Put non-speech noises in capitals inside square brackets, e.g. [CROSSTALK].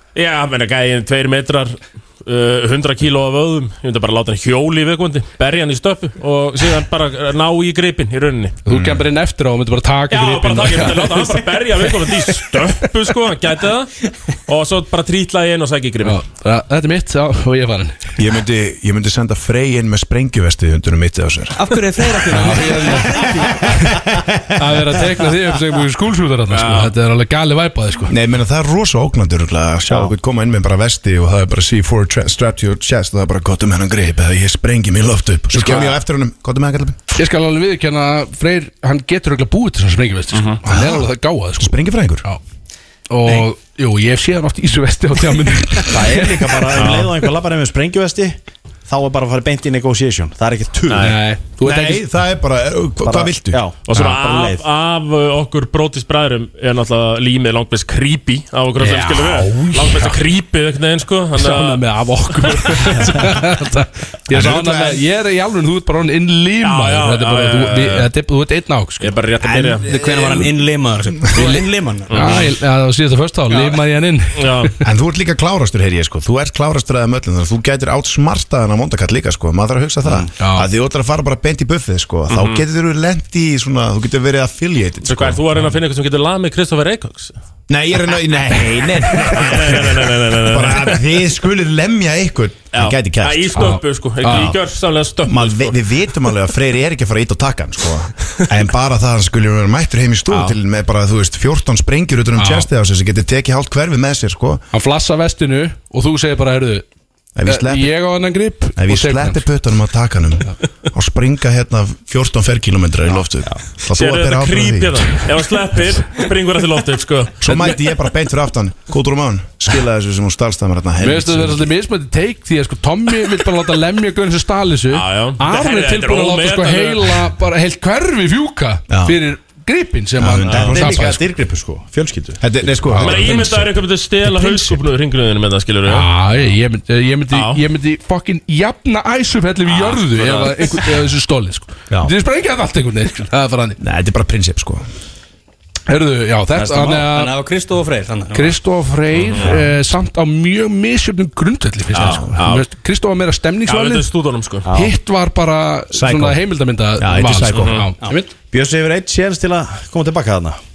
Já, menna gæðin, tveir metrar uh, 100 kíló af öðum Ég myndi bara láta hann hjóli í viðkomandi Berja hann í stöppu og síðan bara uh, ná í gripin í rauninni Þú kemur inn eftir á og myndi bara taka Já, bara gripinn. takk, [LAUGHS] ég myndi láta hann bara berja viðkomandi í stöppu sko, hann gæti það og svo bara trítla ég inn og sækja í gripin Það- Þetta er mitt já, og ég er farin Ég myndi, ég myndi senda Frey inn með sprengjuvestið undir um mittið á sér Af hverju er fleira ekki að vera að tekna því upp sem skúlsúðar þarna, sko. þetta er alveg gali væpaði sko. Nei, menna það er rosa ógnandur að sjá okkur koma inn með bara vesti og það er bara C4 tra- strapped to your chest og það er bara gott um hennan grip eða ég sprengi mér loft upp Svo kem ég á eftir honum, gott um hennan grip Ég skal alveg viðkjanna Freyr, hann getur auðvitað búið til þess að sprengi sko. Mhm. Hann er alveg það gáðað sko. Springifræðingur? Já Og, jú, ég hef séð hann oft í þessu vesti á tjámyndi Það er líka bara um leið og einhver lappar nefnir sprengjuvesti Þá er bara að fara beint í negotiation Það er ekki tull Nei, Nei, það er bara, hvað viltu? Já, Og svona Já, bara af, af uh, okkur brótisbræðurum er náttúrulega límið langmest creepy af okkur Já, öllum skilum við Langmest já. creepy einhvern veginn sko þannig að- Sána með af [LAUGHS] okkur [LAUGHS] Ég er sána með Ég er í alveg, þú ert bara hann innlýmaður Já, já, Þetta er bara, já, þú- já, við- já. þetta er- þú ert einn sko. ák Ég er bara rétt að byrja Hvernig var hann innlimaður? Innliman? Já, ég- það var síðast að först á, limaði ég hann inn En þú ert líka klárastur, heyr ég sko Þú ert klárastur aðeim öllum þannig að þú gætir átt smartaðan á mondakall líka sko Maður þarf að hugsa það Mm. Að því þú ætlar að fara bara beint í buffið sko Mhm. Þá getur þú lent í svona, þú getur verið affiliated Svo sko hvað, er þú að reyna að finna eitthvað sem getur lað með Kristoffer Eikóks? Nei, ég er að, nei, nei, nei, nei, nei, nei, nei, nei. Bara að þið skulir lemja ykkur Það gæti kæft Í stömpu, sko. Í gjörsamlega stömpu, sko. Við vitum alveg að Freyri er ekki að fara ít og taka hann sko. En bara það að hann skulir vera mættur heim í stúð Já. Til með bara, þú veist, 14 sprengjur Utan um Já. tjastið á sig sem getur tekið hálft hverfi með sér sko. Hann flassa vestinu og þú segir bara, heyrðu Ef ég eh, sleppi- Ég á hann grip Ef og ég tek hann. sko. sletti puttunum á takanum Og springa hérna 14 ferkilometra í loftu Þá þú Sér að bera þetta hérna? ábyrgð á creepy því það Ef hann sleppir, springur það til loftið, sko Svo mæti ég bara beint fyrir aftan Kótur um án, skila þessu sem hún stalstamar Mér finnst að það er svolítið mismöndi teik því að sko Tommy vil bara láta lemja gönn sem stali þessu Aron er Þetta er- tilbúin að þetta er láta sko ómetanlegur. heila bara heilt hverfi fjúka Já. fyrir gripin sem hann Þetta er líka tapaði, sko. styrgripu sko, fjölskyldu Þetta er, nei sko Mér þetta er- ímyndaður eitthvað myndi stela haugskúpnu ringluðinu með það, skilur við Já, ég- ég myndi, ég myndi, ég myndi fucking jafna æsufelli við jörðu ef, bara- að einhver, ef þessu stóli sko. Þetta er sprengið að allt einhvern veginn sko. Það er bara hann Nei, þetta er bara prinsip sko Herðu, já, þetta Þannig Þannig að að Kristóf og Freyr þannig að- Kristof Freyr eh, samt á mjög misjöfnum grundvelli finnst Já, það sko. já. Þú veist, Kristof var meira Já, stemningsvalið þetta er stúdónum, sko. Hitt var bara Psycho. svona heimildaminda Já, þetta er sko. sækó Já, Mhm. einmitt. Björns hefur eitt séns til að koma tilbaka þarna